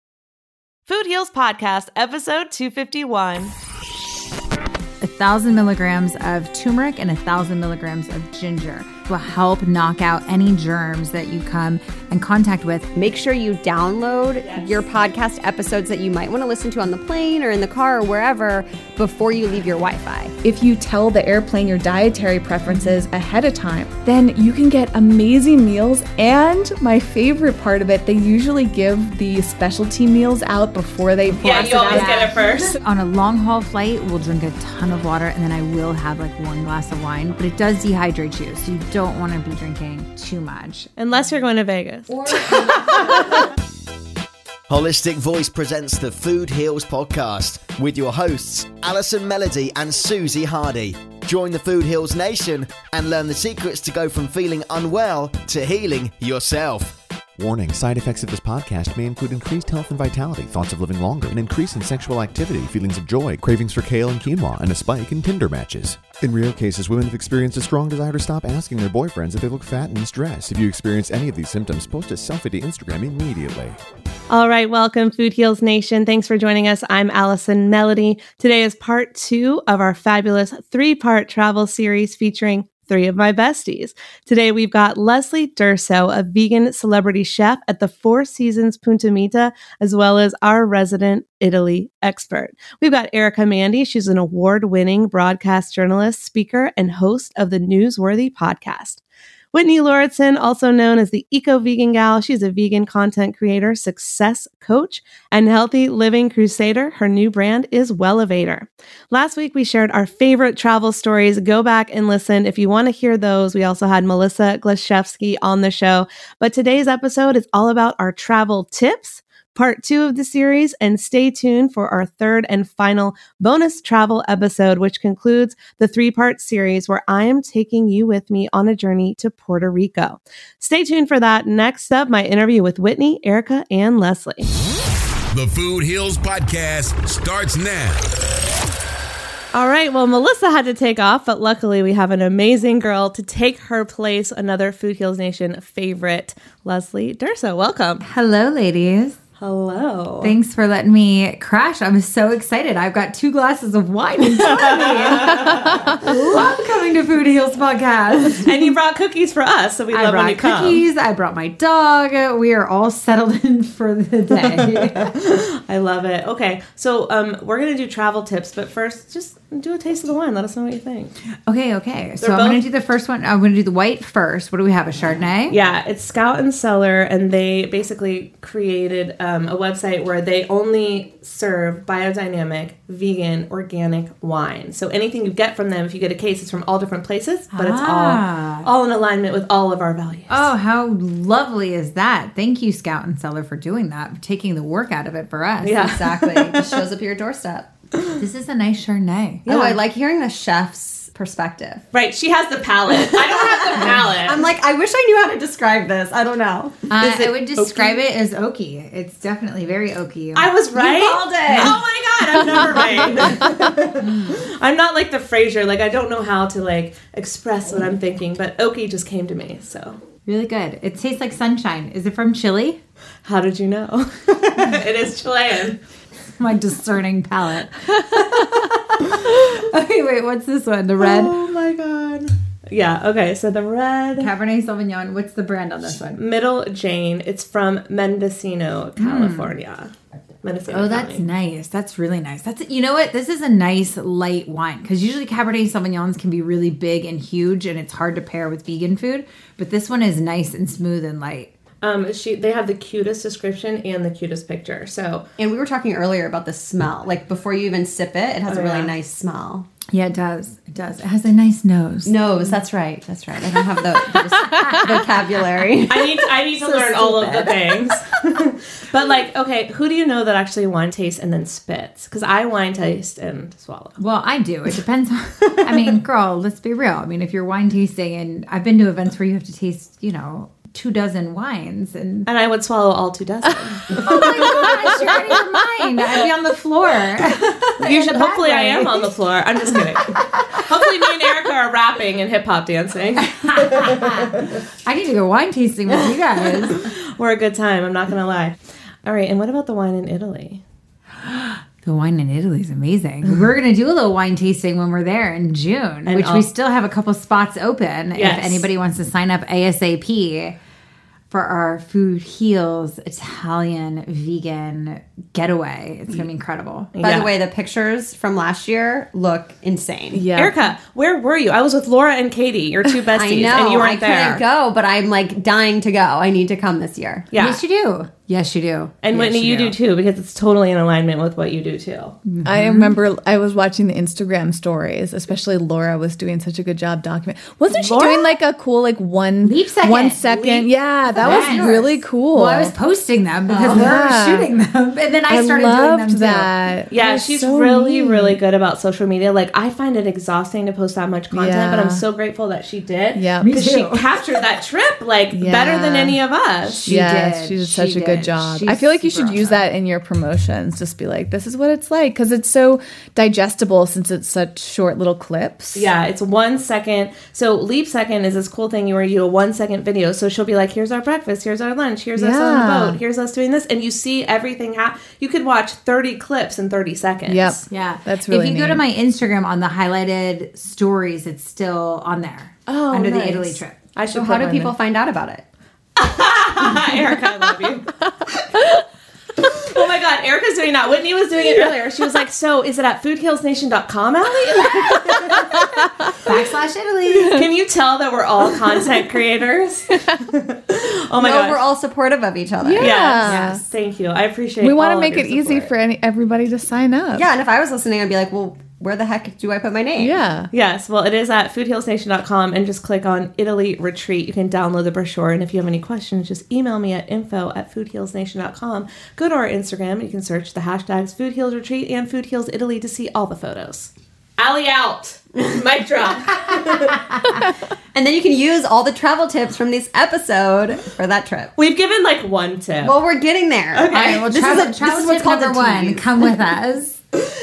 Food Heals Podcast, episode 251 a thousand milligrams of turmeric and a thousand milligrams of ginger will help knock out any germs that you come in contact with. Make sure you download yes. your podcast episodes that you might want to listen to on the plane or in the car or wherever before you leave your Wi Fi. If you tell the airplane your dietary preferences ahead of time, then you can get amazing meals. And my favorite part of it, they usually give the specialty meals out before they Yeah, you always get it first. on a long haul flight, we'll drink a ton of water and then I will have like one glass of wine, but it does dehydrate you. So you don't don't want to be drinking too much. Unless you're going to Vegas. Holistic Voice presents the Food Heals podcast with your hosts, Alison Melody and Susie Hardy. Join the Food Heals Nation and learn the secrets to go from feeling unwell to healing yourself. Warning side effects of this podcast may include increased health and vitality, thoughts of living longer, an increase in sexual activity, feelings of joy, cravings for kale and quinoa, and a spike in Tinder matches. In rare cases, women have experienced a strong desire to stop asking their boyfriends if they look fat and in stress. If you experience any of these symptoms, post a selfie to Instagram immediately. All right, welcome, Food Heals Nation. Thanks for joining us. I'm Allison Melody. Today is part two of our fabulous three part travel series featuring three of my besties. Today we've got Leslie Durso, a vegan celebrity chef at the Four Seasons Punta Mita, as well as our resident Italy expert. We've got Erica Mandy. She's an award winning broadcast journalist, speaker, and host of the Newsworthy podcast. Whitney Lauritsen, also known as the Eco Vegan Gal, she's a vegan content creator, success coach, and healthy living crusader. Her new brand is Wellevator. Last week, we shared our favorite travel stories. Go back and listen if you want to hear those. We also had Melissa Glaszewski on the show. But today's episode is all about our travel tips part two of the series, and stay tuned for our third and final bonus travel episode, which concludes the three part series where I am taking you with me on a journey to Puerto Rico. Stay tuned for that. Next up, my interview with Whitney, Erica, and Leslie. The Food Heals Podcast starts now. All right. Well, Melissa had to take off, but luckily we have an amazing girl to take her place. Another Food Heals Nation favorite, Leslie Durso. Welcome. Hello, ladies. Hello. Thanks for letting me crash. I'm so excited. I've got two glasses of wine in front of me. Love coming to Food Heals podcast. and you brought cookies for us, so we I love when you brought come. cookies. I brought my dog. We are all settled in for the day. I love it. Okay, so um, we're gonna do travel tips, but first, just do a taste of the wine. Let us know what you think. okay, okay. So They're I'm going to do the first one. I'm going to do the white first. What do we have? A Chardonnay? Yeah, it's Scout and Cellar, and they basically created um, a website where they only serve biodynamic, vegan, organic wine. So anything you get from them, if you get a case, it's from all different places, but it's Ah. all all in alignment with all of our values. Oh, how lovely is that? Thank you, Scout and Cellar, for doing that, taking the work out of it for us. Yeah. Exactly. It just shows up at your doorstep. This is a nice Chardonnay. Oh, I like hearing the chef's perspective. Right, she has the palate. I don't have the palate. I'm like, I wish I knew how to describe this. I don't know. Uh, I would describe it as oaky. It's definitely very oaky. I was right. You called it. Oh my god, I'm never right. I'm not like the Frasier. Like I don't know how to like express what I'm thinking, but oaky just came to me. So really good. It tastes like sunshine. Is it from Chile? how did you know? it is Chilean. My discerning palate. okay, wait. What's this one? The red Oh my god. Yeah. Okay. So the red Cabernet Sauvignon. What's the brand on this one? middle Jane. It's from Mendocino, hmm. California. Mendocino. Oh, that's County. nice. That's really nice. That's you know what? This is a nice light wine because usually Cabernet Sauvignons can be really big and huge, and it's hard to pair with vegan food. But this one is nice and smooth and light. Um, she they have the cutest description and the cutest picture. So And we were talking earlier about the smell. Like before you even sip it, it has a really yeah. nice smell. Yeah, it does. It does. It has a nice nose. Nose, that's right. That's right. I don't have the, the vocabulary. I need I need to learn all of the things. but like, okay, who do you know that actually wine tastes and then spits? Because I wine taste and swallow. Well, I do. It depends. on I mean, girl, let's be real. I mean, if you're wine tasting, and I've been to events where you have to taste, you know, two dozen wines, and And I would swallow all two dozen. oh my gosh, you're out of your mind. I'd be on the floor. You should, hopefully, I am on the floor. I'm just kidding. hopefully, me and Erica are rapping and hip hop dancing. I need to go wine tasting with you guys. We're a good time. I'm not gonna lie. All right, and what about the wine in Italy? The wine in Italy is amazing. We're going to do a little wine tasting when we're there in June, And which I'll- we still have a couple spots open. Yes. If anybody wants to sign up ASAP for our Food Heals Italian vegan getaway, it's going to be incredible. By Yeah. the way, the pictures from last year look insane. Yeah. Erica, where were you? I was with Laura and Katie, your two besties, I know. and you weren't I there. I couldn't go, but I'm like dying to go. I need to come this year. Yeah. Yes, you do. Yes, you do. and Yes, Whitney, you do too, because it's totally in alignment with what you do too. Mm-hmm. I remember I was watching the Instagram stories, especially Laura was doing such a good job documenting. Wasn't she Laura? doing like a cool like one Leap second. one second? Yeah, that Yes. was really cool. Well, I was posting them because we Yeah. were shooting them, and then I I started doing loved them too. that. Yeah, It she's so really, neat. really good about social media. Like, I find it exhausting to post that much content, but I'm so grateful that she did. Yeah. Because she captured that trip, like, better than any of us. She yes, did. she did She such a good did. job. She's I feel like you should super use that in your promotions. Just be like, this is what it's like because it's so digestible since it's such short little clips. Yeah, it's one second. So Leap Second is this cool thing you where you do a one second video. So she'll be like, "Here's our breakfast. Here's our lunch. Here's us on the boat. Here's us doing this," and you see everything. Ha- you could watch thirty clips in thirty seconds. Yep. Yeah, That's really If you go to my Instagram on the highlighted stories, it's still on there. Oh, under nice. the Italy trip. I should. So how do people in. find out about it? Erica, I love you. oh my god, Erica's doing that. Whitney was doing it earlier. She was like, "So, is it at foodhealsnation.com, Allie?" Backslash Italy. Can you tell that we're all content creators? oh my no, god. we're all supportive of each other. Yeah. Yes. Yes. Thank you. I appreciate it. we want to make your it easy for any, everybody to sign up. Yeah, and if I was listening, I'd be like, well, where the heck do I put my name? Yeah. Yes, well, it is at foodhealsnation.com and just click on Italy Retreat. You can download the brochure. And if you have any questions, just email me at info at foodhealsnation.com. Go to our Instagram. You can search the hashtags Food Heals Retreat and Food Heals Italy to see all the photos. Alley out. Mic drop. And then you can use all the travel tips from this episode for that trip. We've given like one tip. Well, we're getting there. All right, well, this, travel, is a, travel this is what's called number one. Come with us.